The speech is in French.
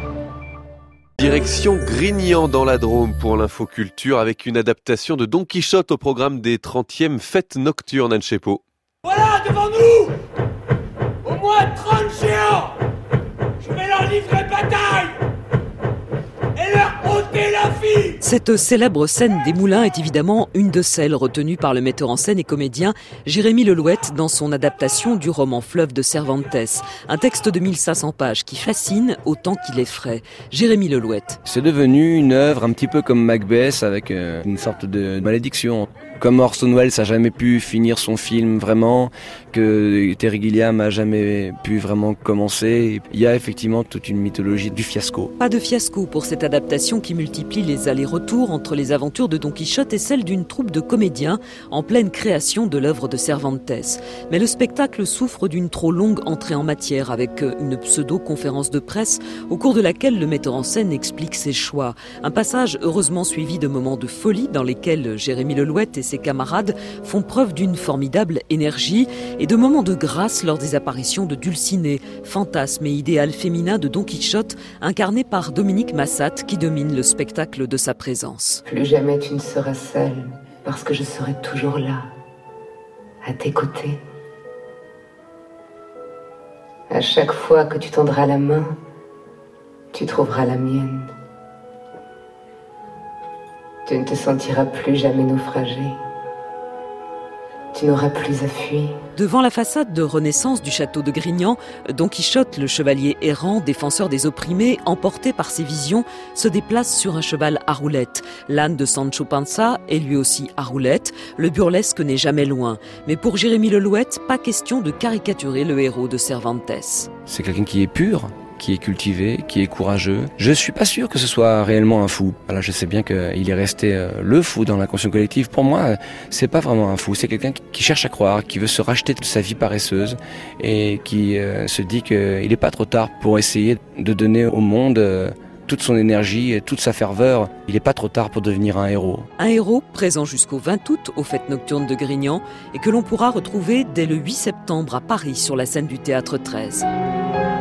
Direction Grignan dans la Drôme pour l'infoculture avec une adaptation de Don Quichotte au programme des 30e fêtes nocturnes Anne Chepo. Voilà devant nous Au moins 30 Cette célèbre scène des moulins est évidemment une de celles retenues par le metteur en scène et comédien Jérémy Lelouette dans son adaptation du roman Fleuve de Cervantes, un texte de 1500 pages qui fascine autant qu'il effraie. Jérémy Lelouette. C'est devenu une œuvre un petit peu comme Macbeth avec euh, une sorte de malédiction. Comme Orson Welles n'a jamais pu finir son film vraiment, que Terry Gilliam a jamais pu vraiment commencer, il y a effectivement toute une mythologie du fiasco. Pas de fiasco pour cette adaptation qui multiplie les allers-retours entre les aventures de Don Quichotte et celles d'une troupe de comédiens en pleine création de l'œuvre de Cervantes. Mais le spectacle souffre d'une trop longue entrée en matière avec une pseudo-conférence de presse au cours de laquelle le metteur en scène explique ses choix. Un passage heureusement suivi de moments de folie dans lesquels Jérémy Lelouette et ses camarades font preuve d'une formidable énergie et de moments de grâce lors des apparitions de Dulcinée, fantasme et idéal féminin de Don Quichotte, incarné par Dominique Massat qui domine le spectacle de sa présence. Plus jamais tu ne seras seule, parce que je serai toujours là, à tes côtés. À chaque fois que tu tendras la main, tu trouveras la mienne. Tu ne te sentiras plus jamais naufragé. Tu n'auras plus à fuir. Devant la façade de renaissance du château de Grignan, Don Quichotte, le chevalier errant, défenseur des opprimés, emporté par ses visions, se déplace sur un cheval à roulettes. L'âne de Sancho Panza est lui aussi à roulettes. Le burlesque n'est jamais loin. Mais pour Jérémy Lelouette, pas question de caricaturer le héros de Cervantes. C'est quelqu'un qui est pur, qui est cultivé, qui est courageux. Je suis pas sûr que ce soit réellement un fou. Voilà, je sais bien qu'il est resté euh, le fou dans l'inconscient collectif. Pour moi, c'est pas vraiment un fou. C'est quelqu'un qui cherche à croire, qui veut se racheter de sa vie paresseuse et qui euh, se dit qu'il n'est pas trop tard pour essayer de donner au monde euh, toute son énergie et toute sa ferveur. Il n'est pas trop tard pour devenir un héros. Un héros présent jusqu'au 20 août aux fêtes nocturnes de Grignan et que l'on pourra retrouver dès le 8 septembre à Paris sur la scène du théâtre 13.